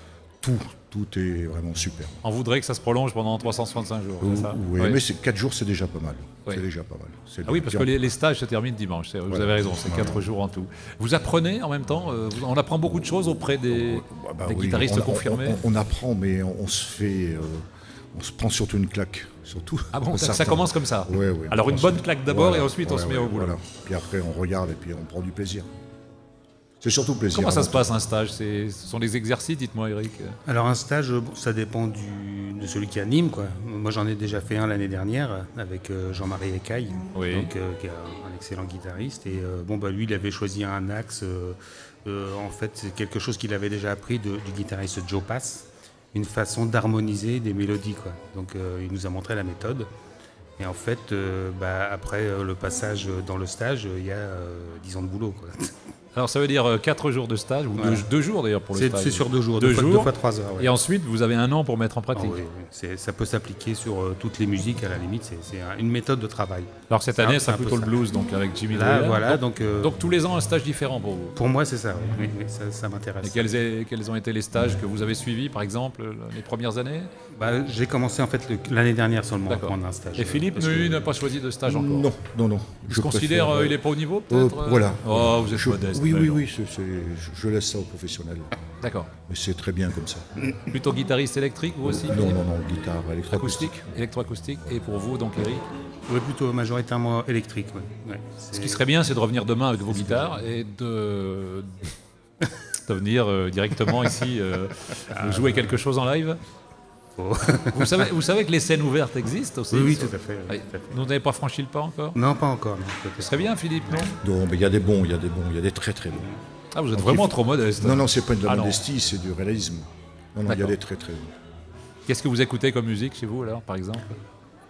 tout, tout est vraiment super. On voudrait que ça se prolonge pendant 365 jours. ça Oui, Oui. mais c'est 4 jours, c'est déjà pas mal. Oui. C'est déjà pas mal. Ah oui, parce que les, les stages se terminent dimanche. Vous Voilà. avez raison, c'est 4 jours en tout. Vous apprenez en même temps euh, On apprend beaucoup de choses auprès des, Bah, bah des oui, guitaristes on- on- confirmés On, on apprend, mais on, se fait. euh, on se prend surtout une claque. Surtout. Ah bon, ça, commence comme ça. Alors une bonne claque d'abord Voilà, et ensuite on se met au boulot. voilà. Puis après, on regarde et puis on prend du plaisir. C'est surtout plaisir. Comment ça avant se passe un stage? Ce sont des exercices, dites-moi Eric. Alors, un stage, bon, ça dépend du, de celui qui anime. Quoi. Moi, j'en ai déjà fait un l'année dernière avec euh, Jean-Marie Ecaille, Oui. donc, euh, qui est un excellent guitariste. Et euh, bon, bah, lui, il avait choisi un axe. euh, euh, en fait, c'est quelque chose qu'il avait déjà appris de- du guitariste Joe Pass, une façon d'harmoniser des mélodies. Quoi. Donc, euh, il nous a montré la méthode. Et en fait, euh, bah, après euh, le passage dans le stage, euh, il y a euh, 10 ans de boulot. quoi. Alors ça veut dire 4 jours de stage, ou Voilà. deux, deux jours d'ailleurs pour le stage. c'est sur deux jours, Deux deux, fois, jours. deux fois trois heures. ouais. Et ensuite, vous avez un an pour mettre en Ah pratique. oui, oui. C'est- ça peut s'appliquer sur euh, toutes les musiques à la limite. C'est c'est un- une méthode de travail. Alors cette année, c'est c'est un peu plutôt le blues, donc avec Jimmy Là, voilà. Donc, Donc, euh, donc tous les ans, un stage différent pour vous. pour moi, c'est ça. Oui, Oui, ça, ça Et m'intéresse. quels, est- quels ont été les stages que vous avez suivis, par exemple, les premières années? Bah, J'ai commencé en fait l'année dernière seulement à prendre un stage. Et Philippe, lui, que- n'a pas choisi de stage encore Non, non, non. Je considère préfère, euh, il n'est pas au niveau, euh, peut-être euh Voilà. Oh, vous êtes modeste. Oui, oui, oui. je, laisse ça aux professionnels. D'accord. Mais c'est très bien comme ça. Plutôt guitariste électrique, vous aussi Non, non, non. Guitare électroacoustique. Acoustique, électroacoustique. Et pour vous, donc Eric Oui, plutôt majoritairement électrique. ouais. Ouais, Ce qui serait bien, c'est de revenir demain avec vos guitares et de, de venir euh, directement ici euh, Ah. jouer quelque chose en live. Vous savez, vous savez que les scènes ouvertes existent aussi Oui, tout à fait. oui, Oui. tout à fait. Vous n'avez pas franchi le pas encore? Non, pas encore. non, Ce serait bien, Philippe, non? Non, mais il y a des bons, il y a des bons, il y a des très très bons. Ah, vous êtes Donc, vraiment faut- trop modeste. Non, non, c'est pas de la Ah, modestie, c'est du réalisme. Non, non, il y a des très très bons. Qu'est-ce que vous écoutez comme musique chez vous, alors, par exemple?